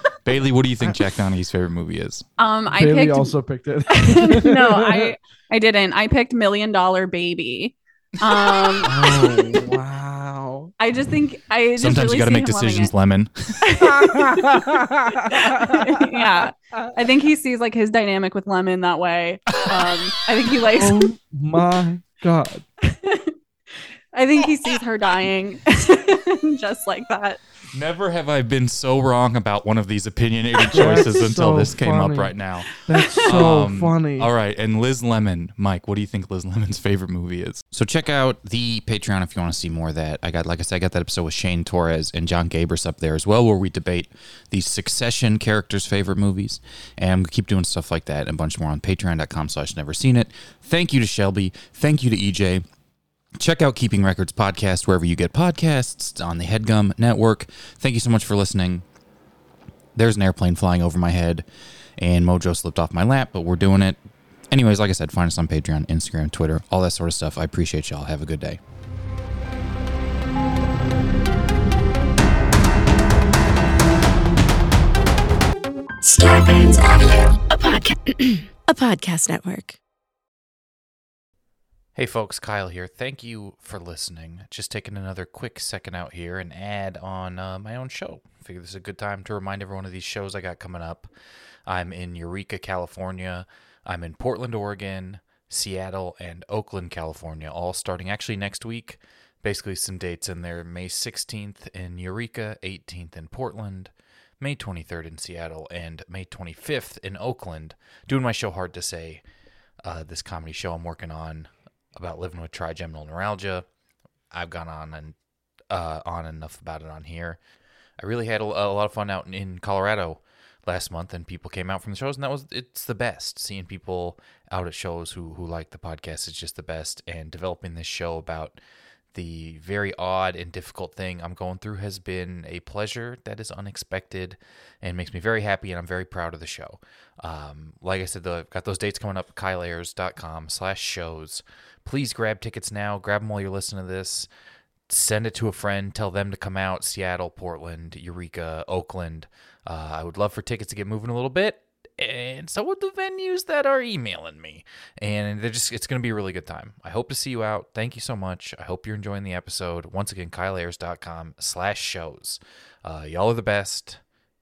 Bailey, what do you think Jack Donaghy's favorite movie is? Um, I Bailey picked. also picked it. no, I I didn't. I picked Million Dollar Baby. Um, Oh, wow. I just think I just Sometimes really you got to see make him loving decisions, it. Lemon. yeah, I think he sees like his dynamic with Lemon that way. Um, I think he likes. Oh my god. I think he sees her dying, just like that. Never have I been so wrong about one of these opinionated choices That's until so this came funny. up right now. Um, That's so funny. All right, and Liz Lemon, Mike, what do you think Liz Lemon's favorite movie is? So check out the Patreon if you want to see more of that. I got, like I said, I got that episode with Shane Torres and John Gabris up there as well, where we debate the Succession characters' favorite movies, and I'm gonna keep doing stuff like that and a bunch more on Patreon.com/slash Never Seen It. Thank you to Shelby. Thank you to E EJ. Check out Keeping Records podcast wherever you get podcasts It's on the Headgum Network. Thank you so much for listening. There's an airplane flying over my head, and Mojo slipped off my lap, but we're doing it. Anyways, like I said, find us on Patreon, Instagram, Twitter, all that sort of stuff. I appreciate y'all. Have a good day. Scarpins Audio, a podcast, a podcast network. Hey folks, Kyle here. Thank you for listening. Just taking another quick second out here and add on uh, my own show. Figure this is a good time to remind everyone of these shows I got coming up. I'm in Eureka, California. I'm in Portland, Oregon, Seattle, and Oakland, California, all starting actually next week. Basically, some dates in there May 16th in Eureka, 18th in Portland, May 23rd in Seattle, and May 25th in Oakland. Doing my show Hard to Say, uh, this comedy show I'm working on about living with trigeminal neuralgia. I've gone on and uh, on enough about it on here. I really had a, a lot of fun out in, in Colorado last month, and people came out from the shows, and that was it's the best. Seeing people out at shows who who like the podcast is just the best, and developing this show about the very odd and difficult thing I'm going through has been a pleasure that is unexpected and makes me very happy, and I'm very proud of the show. Um, like I said, though, I've got those dates coming up, kyleayers.com slash shows. Please grab tickets now. Grab them while you're listening to this. Send it to a friend. Tell them to come out. Seattle, Portland, Eureka, Oakland. Uh, I would love for tickets to get moving a little bit. And so would the venues that are emailing me. And they're just it's gonna be a really good time. I hope to see you out. Thank you so much. I hope you're enjoying the episode. Once again, kyleayers.com slash shows. Uh, y'all are the best.